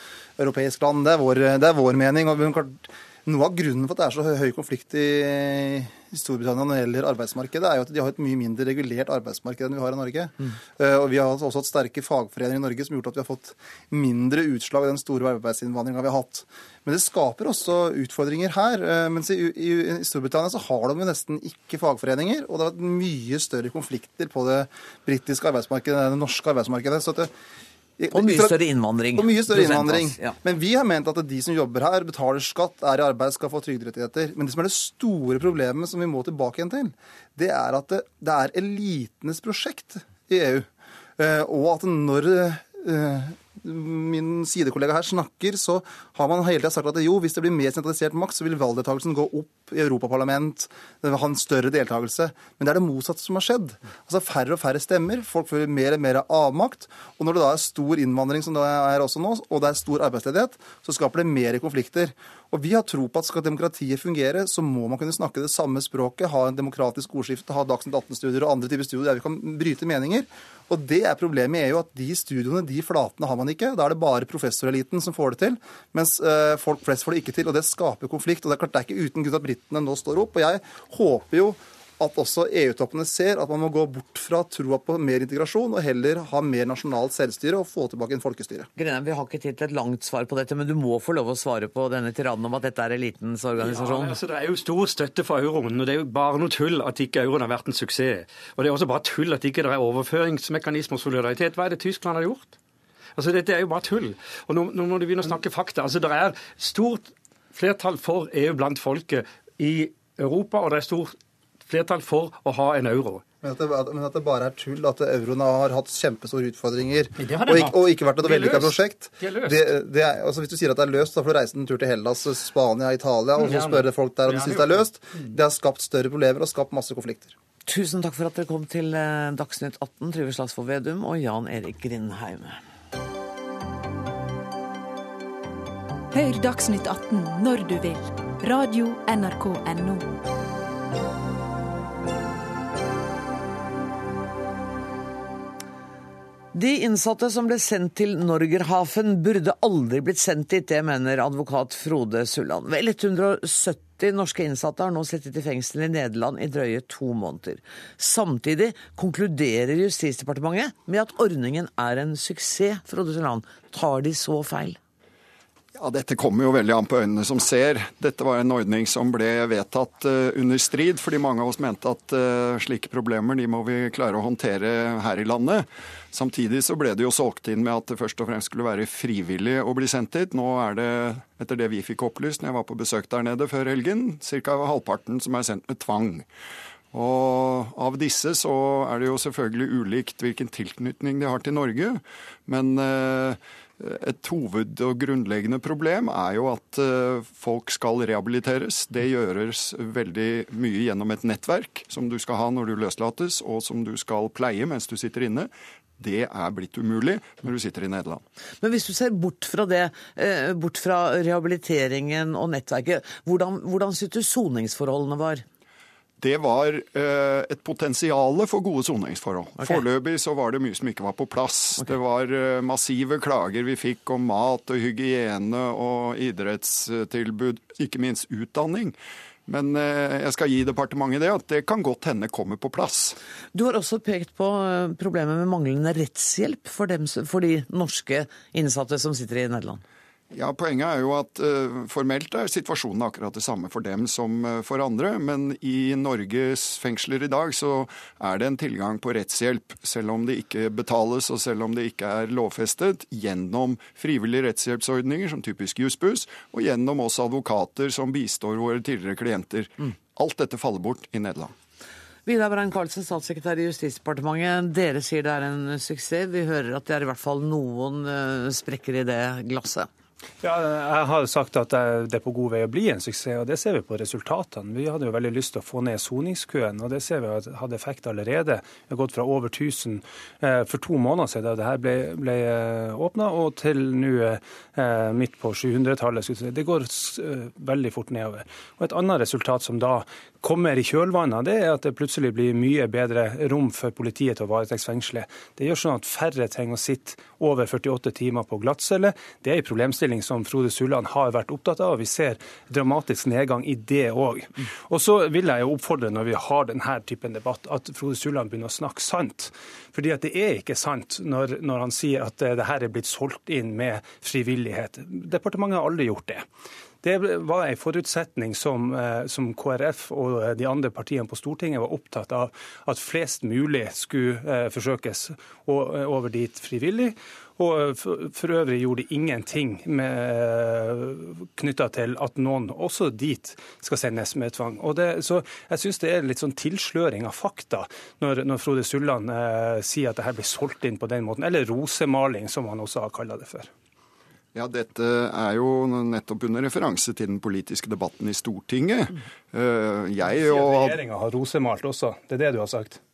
europeisk land. Det er vår, det er vår mening. og Noe av grunnen for at det er så høy konflikt i i Storbritannia når det gjelder arbeidsmarkedet, er jo at de har et mye mindre regulert arbeidsmarked enn vi har i Norge. Mm. Uh, og Vi har også hatt sterke fagforeninger i Norge som har gjort at vi har fått mindre utslag av den store arbeidsinnvandringa vi har hatt. Men det skaper også utfordringer her. Uh, mens i, i, i, Storbritannia så har de jo nesten ikke fagforeninger, og det har vært mye større konflikter på det britiske arbeidsmarkedet enn det norske arbeidsmarkedet. så at det, og mye større innvandring. Og mye større innvandring. Ja. Men vi har ment at de som jobber her, betaler skatt, er i arbeid, skal få trygderettigheter. Men det som er det store problemet som vi må tilbake igjen til, det er at det, det er elitenes prosjekt i EU. Eh, og at når eh, min sidekollega her snakker, så har man hele tida sagt at jo, hvis det blir mer sentralisert makt, så vil valgdeltakelsen gå opp i Europaparlament. Ha en større deltakelse. Men det er det motsatte som har skjedd. Altså Færre og færre stemmer. Folk føler mer og mer avmakt. Og når det da er stor innvandring, som det er også nå, og det er stor arbeidsledighet, så skaper det mer konflikter. Og vi har tro på at skal demokratiet fungere, så må man kunne snakke det samme språket, ha en demokratisk ordskifte, ha Dagsnytt 18-studier og andre typer studier der vi kan bryte meninger. Og det er problemet i EU, at de studioene, de flatene, har man ikke. Da er det bare professoreliten som får det til, mens uh, folk flest får det ikke til. Og det skaper konflikt. Og det er klart det er ikke uten grunn at britene nå står opp. Og jeg håper jo at også EU-toppene ser at man må gå bort fra troa på mer integrasjon og heller ha mer nasjonalt selvstyre og få tilbake en folkestyre. Grenem, Vi har ikke tid til et langt svar på dette, men du må få lov å svare på denne tiraden om at dette er elitens organisasjon. Ja, altså Det er jo stor støtte for euroen, og det er jo bare noe tull at ikke euroen har vært en suksess. Og det er også bare tull at ikke det er overføringsmekanisme og solidaritet. Hva er det Tyskland har gjort? Altså Dette er jo bare tull. Og nå, nå må du begynne å snakke fakta. altså Det er stort flertall for EU blant folket i Europa, og det er stort flertall for å ha en euro. Men at, det, men at det bare er tull, at euroen har hatt kjempestore utfordringer og ikke, og, ikke, vært et vellykka prosjekt. Det er løst. Det, det er, altså hvis du sier at det er løst, da får du reise en tur til Hellas, Spania, Italia og så spørre folk der om de syns det er løst. Det har skapt større problemer og skapt masse konflikter. Tusen takk for at dere kom til eh, Dagsnytt 18, Trygve Slagsvold Vedum og Jan Erik Grindheim. Hør Dagsnytt 18 når du vil. Radio NRK Radio.nrk.no. De innsatte som ble sendt til Norgerhaven burde aldri blitt sendt dit, det mener advokat Frode Sulland. Vel 170 norske innsatte har nå sittet i fengsel i Nederland i drøye to måneder. Samtidig konkluderer Justisdepartementet med at ordningen er en suksess, Frode Sulland. Tar de så feil? Ja, Dette kommer jo veldig an på øynene som ser. Dette var en ordning som ble vedtatt uh, under strid, fordi mange av oss mente at uh, slike problemer de må vi klare å håndtere her i landet. Samtidig så ble det jo solgt inn med at det først og fremst skulle være frivillig å bli sendt hit. Nå er det, etter det vi fikk opplyst når jeg var på besøk der nede før helgen, ca. halvparten som er sendt med tvang. Og Av disse så er det jo selvfølgelig ulikt hvilken tilknytning de har til Norge. Men uh, et hoved- og grunnleggende problem er jo at eh, folk skal rehabiliteres. Det gjøres veldig mye gjennom et nettverk som du skal ha når du løslates, og som du skal pleie mens du sitter inne. Det er blitt umulig når du sitter i Nederland. Men hvis du ser bort fra det, eh, bort fra rehabiliteringen og nettverket, hvordan, hvordan syntes du soningsforholdene var? Det var eh, et potensial for gode soningsforhold. Okay. Foreløpig så var det mye som ikke var på plass. Okay. Det var eh, massive klager vi fikk om mat og hygiene og idrettstilbud, ikke minst utdanning. Men eh, jeg skal gi departementet det, at det kan godt hende kommer på plass. Du har også pekt på eh, problemet med manglende rettshjelp for, dem, for de norske innsatte som sitter i Nederland. Ja, Poenget er jo at uh, formelt er situasjonen akkurat det samme for dem som uh, for andre. Men i Norges fengsler i dag så er det en tilgang på rettshjelp, selv om det ikke betales og selv om det ikke er lovfestet, gjennom frivillige rettshjelpsordninger som typisk Jussbuss, og gjennom oss advokater som bistår våre tidligere klienter. Mm. Alt dette faller bort i Nederland. Vidar Brein-Karlsen, statssekretær i Justisdepartementet. Dere sier det er en suksess. Vi hører at det er i hvert fall noen uh, sprekker i det glasset. Ja, jeg har sagt at det er på god vei å bli en suksess, og det ser vi på resultatene. Vi hadde jo veldig lyst til å få ned soningskøen, og det ser vi hadde effekt allerede. Vi har gått fra over 1000 eh, for to måneder siden da det her ble, ble eh, åpna, og til nå eh, midt på 700-tallet. Det går veldig fort nedover. Og Et annet resultat som da kommer i kjølvannet, det er at det plutselig blir mye bedre rom for politiet til å varetektsfengsle. Det gjør sånn at færre trenger å sitte over 48 timer på glattcelle. Det er en problemstilling som Frode Sulland har vært opptatt av, og vi ser dramatisk nedgang i det òg. Og så vil jeg jo oppfordre, når vi har denne typen debatt, at Frode Sulland begynner å snakke sant. Fordi at det er ikke sant når, når han sier at det her er blitt solgt inn med frivillighet. Departementet har aldri gjort det. Det var en forutsetning som, eh, som, KrF og de andre partiene på Stortinget var opptatt av, at flest mulig skulle eh, forsøkes over dit frivillig. Og for øvrig gjorde de ingenting knytta til at noen også dit skal sendes med tvang. Det, så jeg syns det er litt sånn tilsløring av fakta når, når Frode Sulland eh, sier at det her blir solgt inn på den måten, eller rosemaling, som han også har kalla det for. Ja, Dette er jo nettopp under referanse til den politiske debatten i Stortinget. Eh, jeg og Regjeringa har rosemalt også, det er det du har sagt?